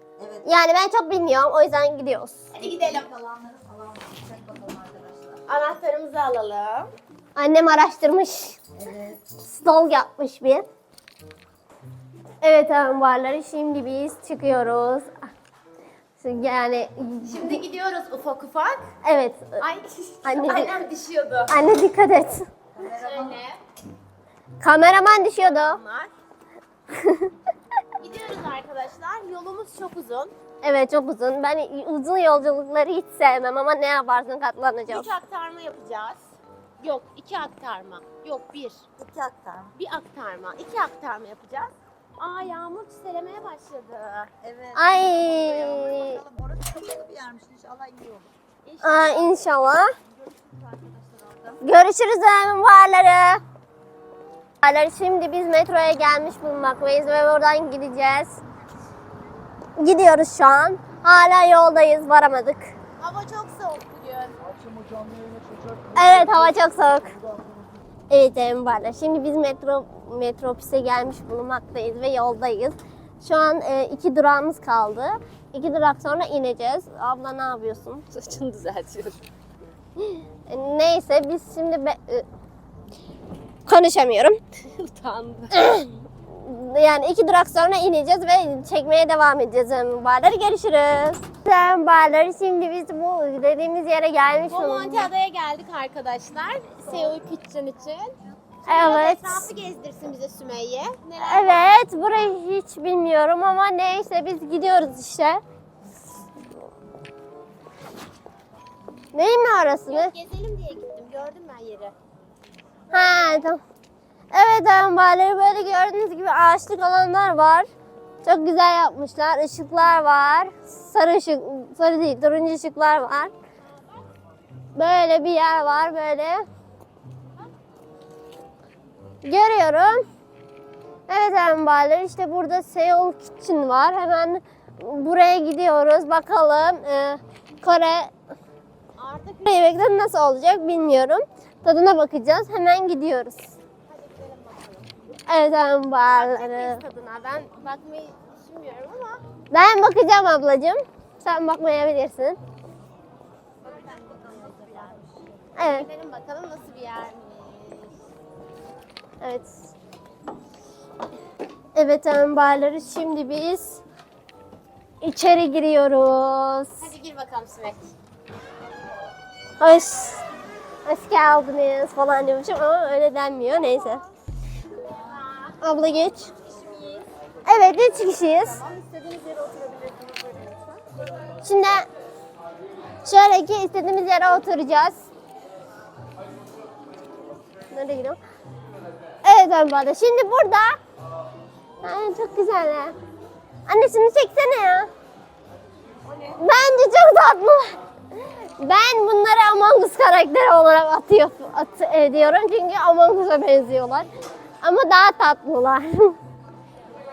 Evet. Yani ben çok bilmiyorum. O yüzden gidiyoruz. Hadi gidelim. Kalanları falan çek bakalım arkadaşlar. Anahtarımızı alalım. Annem araştırmış. Evet. Stol yapmış bir. Evet hanımlarları şimdi biz çıkıyoruz. Yani Şimdi gidiyoruz ufak ufak. evet. Ay Anne- annem düşüyordu. Anne dikkat et. Şöyle. Kameraman düşüyordu. Bunlar. Gidiyoruz arkadaşlar. Yolumuz çok uzun. Evet çok uzun. Ben uzun yolculukları hiç sevmem ama ne yaparsın katlanacağım. Üç aktarma yapacağız. Yok iki aktarma. Yok bir. İki aktar. Bir aktarma. iki aktarma yapacağız. Aa yağmur çiselemeye başladı. Evet. Ay. İnşallah iyi olur. İnşallah. Görüşürüz varları. Varları şimdi biz metroya gelmiş bulunmaktayız ve oradan gideceğiz. Gidiyoruz şu an. Hala yoldayız varamadık. Hava çok soğuk bugün. Evet hava çok soğuk. Evet Embarlar. Şimdi biz metro metropise gelmiş bulunmaktayız ve yoldayız. Şu an e, iki durağımız kaldı. İki durak sonra ineceğiz. Abla ne yapıyorsun? Saçını düzeltiyorum. Neyse biz şimdi be- e, konuşamıyorum. Utandım. Yani iki durak sonra ineceğiz ve çekmeye devam edeceğiz Embarları. Görüşürüz. Embarları şimdi biz bu dediğimiz yere gelmiş Bomonti. Adaya geldik arkadaşlar. Seul Kitchen için. Evet. Etrafı gezdirsin bize Sümeyye. Neler var? Evet, burayı hiç bilmiyorum ama neyse biz gidiyoruz işte. Değil mi orası? Yok, gezelim diye gittim. Gördüm ben yeri. Ha tamam. Evet ambarları böyle gördüğünüz gibi ağaçlık alanlar var. Çok güzel yapmışlar. Işıklar var. Sarı ışık, sarı değil, turuncu ışıklar var. Böyle bir yer var böyle. Görüyorum. Evet ambarlar işte burada Seoul Kitchen var. Hemen buraya gidiyoruz. Bakalım e, Kore Artık yemekler nasıl olacak bilmiyorum. Tadına bakacağız. Hemen gidiyoruz. Evet ambarları. Biz tadına. Ben bakmayı düşünmüyorum ama. Ben bakacağım ablacığım. Sen bakmayabilirsin. Evet. Gidelim bakalım nasıl bir yermiş. Evet. Evet ambarları şimdi biz içeri giriyoruz. Hadi gir bakalım Sümeyye. Hoş. Hoş geldiniz falan diyormuşum ama öyle denmiyor. Neyse. Abla geç. Evet üç kişiyiz. İstediğiniz yere oturabilirsiniz. Şimdi şöyle ki istediğimiz yere oturacağız. Nereye gidiyorum? Evet Ömbade. Şimdi burada Ay, çok güzel ya. Anne şunu çeksene ya. Bence çok tatlı. Ben bunları Among Us karakteri olarak atıyor, at, ediyorum çünkü Among Us'a benziyorlar. Ama daha tatlılar.